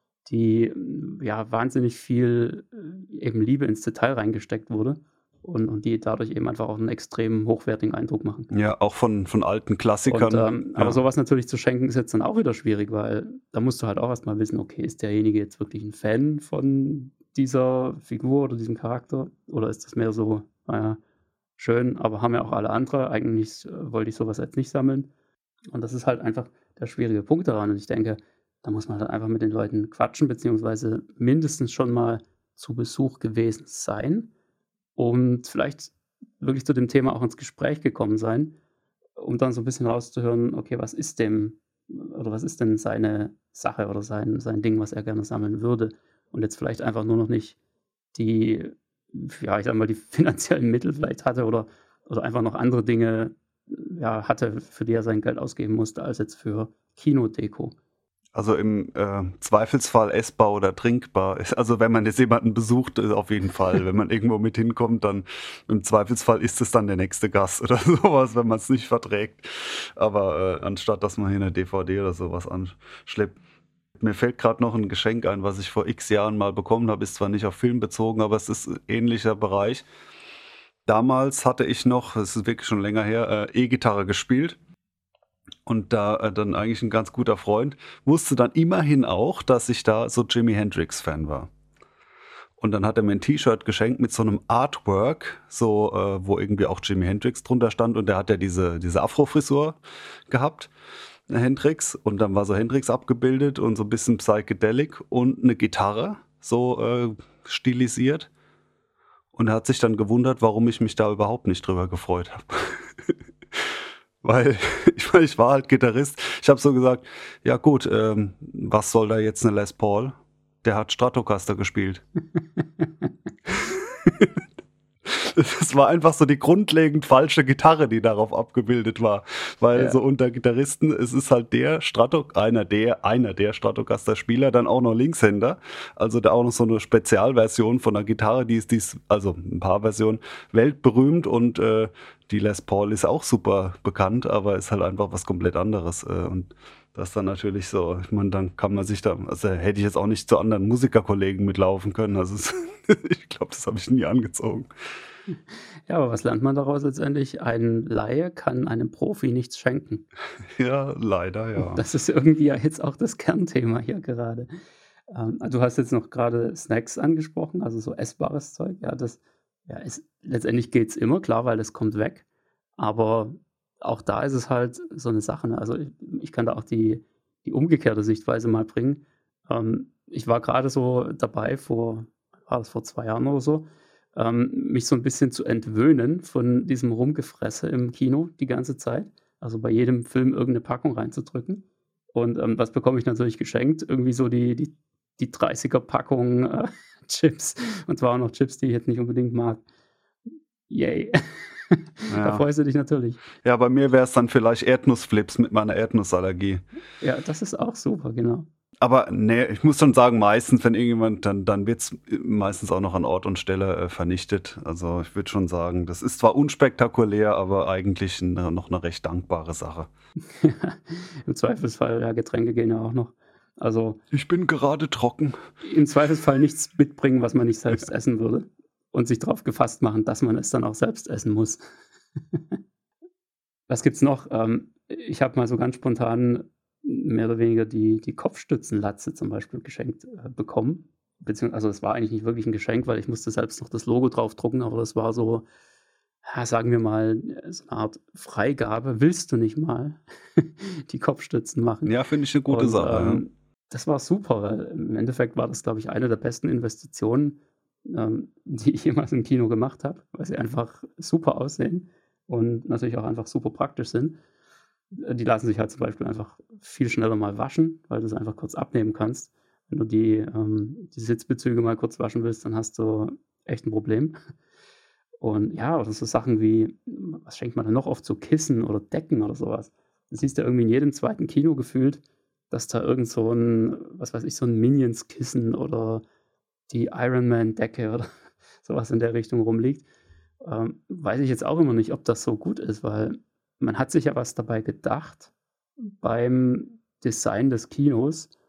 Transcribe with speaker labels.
Speaker 1: die ja wahnsinnig viel äh, eben Liebe ins Detail reingesteckt wurde und, und die dadurch eben einfach auch einen extrem hochwertigen Eindruck machen.
Speaker 2: Ja, auch von, von alten Klassikern. Und, ähm,
Speaker 1: ja. Aber sowas natürlich zu schenken ist jetzt dann auch wieder schwierig, weil da musst du halt auch erstmal wissen, okay, ist derjenige jetzt wirklich ein Fan von dieser Figur oder diesem Charakter oder ist das mehr so, naja, schön, aber haben ja auch alle andere. Eigentlich äh, wollte ich sowas jetzt nicht sammeln. Und das ist halt einfach der schwierige Punkt daran. Und ich denke, da muss man halt einfach mit den Leuten quatschen, beziehungsweise mindestens schon mal zu Besuch gewesen sein und vielleicht wirklich zu dem Thema auch ins Gespräch gekommen sein, um dann so ein bisschen rauszuhören, okay, was ist dem oder was ist denn seine Sache oder sein, sein Ding, was er gerne sammeln würde und jetzt vielleicht einfach nur noch nicht die, ja, ich sag mal, die finanziellen Mittel vielleicht hatte oder, oder einfach noch andere Dinge ja, hatte, für die er sein Geld ausgeben musste, als jetzt für Kinodeko.
Speaker 2: Also im äh, Zweifelsfall essbar oder trinkbar. Also wenn man jetzt jemanden besucht, auf jeden Fall. wenn man irgendwo mit hinkommt, dann im Zweifelsfall ist es dann der nächste Gast oder sowas, wenn man es nicht verträgt. Aber äh, anstatt dass man hier eine DVD oder sowas anschleppt. Mir fällt gerade noch ein Geschenk ein, was ich vor x Jahren mal bekommen habe. Ist zwar nicht auf Film bezogen, aber es ist ein ähnlicher Bereich. Damals hatte ich noch, es ist wirklich schon länger her, äh, E-Gitarre gespielt und da äh, dann eigentlich ein ganz guter Freund, wusste dann immerhin auch, dass ich da so Jimi Hendrix-Fan war. Und dann hat er mir ein T-Shirt geschenkt mit so einem Artwork, so äh, wo irgendwie auch Jimi Hendrix drunter stand und der hat ja diese, diese Afro-Frisur gehabt, Hendrix, und dann war so Hendrix abgebildet und so ein bisschen psychedelic und eine Gitarre, so äh, stilisiert. Und er hat sich dann gewundert, warum ich mich da überhaupt nicht drüber gefreut habe. weil ich, ich war halt Gitarrist. Ich habe so gesagt, ja gut, ähm, was soll da jetzt eine Les Paul? Der hat Stratocaster gespielt. das war einfach so die grundlegend falsche Gitarre, die darauf abgebildet war. Weil ja. so unter Gitarristen, es ist halt der Strato, einer der, einer der Stratocaster-Spieler, dann auch noch Linkshänder. Also da auch noch so eine Spezialversion von einer Gitarre, die ist, die ist also ein paar Versionen, weltberühmt und äh, die Les Paul ist auch super bekannt, aber ist halt einfach was komplett anderes. Äh, und das dann natürlich so, ich meine, dann kann man sich da, also hätte ich jetzt auch nicht zu anderen Musikerkollegen mitlaufen können. Also es, ich glaube, das habe ich nie angezogen.
Speaker 1: Ja, aber was lernt man daraus letztendlich? Ein Laie kann einem Profi nichts schenken.
Speaker 2: Ja, leider, ja.
Speaker 1: Das ist irgendwie ja jetzt auch das Kernthema hier gerade. Ähm, du hast jetzt noch gerade Snacks angesprochen, also so essbares Zeug. Ja, das, ja, ist, letztendlich geht es immer, klar, weil es kommt weg. Aber auch da ist es halt so eine Sache. Ne? Also ich, ich, kann da auch die, die umgekehrte Sichtweise mal bringen. Ähm, ich war gerade so dabei, vor, war das vor zwei Jahren oder so, ähm, mich so ein bisschen zu entwöhnen von diesem Rumgefresse im Kino die ganze Zeit. Also bei jedem Film irgendeine Packung reinzudrücken. Und ähm, was bekomme ich natürlich geschenkt? Irgendwie so die, die, die 30er-Packung äh, Chips. Und zwar auch noch Chips, die ich jetzt nicht unbedingt mag. Yay. Ja. da freust du dich natürlich.
Speaker 2: Ja, bei mir wäre es dann vielleicht Erdnussflips mit meiner Erdnussallergie.
Speaker 1: Ja, das ist auch super, genau.
Speaker 2: Aber nee, ich muss schon sagen, meistens, wenn irgendjemand, dann, dann wird es meistens auch noch an Ort und Stelle äh, vernichtet. Also ich würde schon sagen, das ist zwar unspektakulär, aber eigentlich eine, noch eine recht dankbare Sache.
Speaker 1: Im Zweifelsfall, ja, Getränke gehen ja auch noch. Also.
Speaker 2: Ich bin gerade trocken.
Speaker 1: Im Zweifelsfall nichts mitbringen, was man nicht selbst essen würde. Und sich darauf gefasst machen, dass man es dann auch selbst essen muss. was gibt's noch? Ähm, ich habe mal so ganz spontan mehr oder weniger die, die Kopfstützenlatze zum Beispiel geschenkt äh, bekommen. Beziehungsweise, also es war eigentlich nicht wirklich ein Geschenk, weil ich musste selbst noch das Logo draufdrucken, aber das war so, ja, sagen wir mal, so eine Art Freigabe. Willst du nicht mal die Kopfstützen machen?
Speaker 2: Ja, finde ich eine gute Und, Sache. Ähm,
Speaker 1: das war super, weil im Endeffekt war das, glaube ich, eine der besten Investitionen, ähm, die ich jemals im Kino gemacht habe, weil sie einfach super aussehen und natürlich auch einfach super praktisch sind. Die lassen sich halt zum Beispiel einfach viel schneller mal waschen, weil du es einfach kurz abnehmen kannst. Wenn du die, ähm, die Sitzbezüge mal kurz waschen willst, dann hast du echt ein Problem. Und ja, oder so Sachen wie, was schenkt man da noch oft, so Kissen oder Decken oder sowas. Du siehst ja irgendwie in jedem zweiten Kino gefühlt, dass da irgend so ein, was weiß ich, so ein Minions-Kissen oder die Iron Man-Decke oder sowas in der Richtung rumliegt. Ähm, weiß ich jetzt auch immer nicht, ob das so gut ist, weil man hat sich ja was dabei gedacht beim Design des Kinos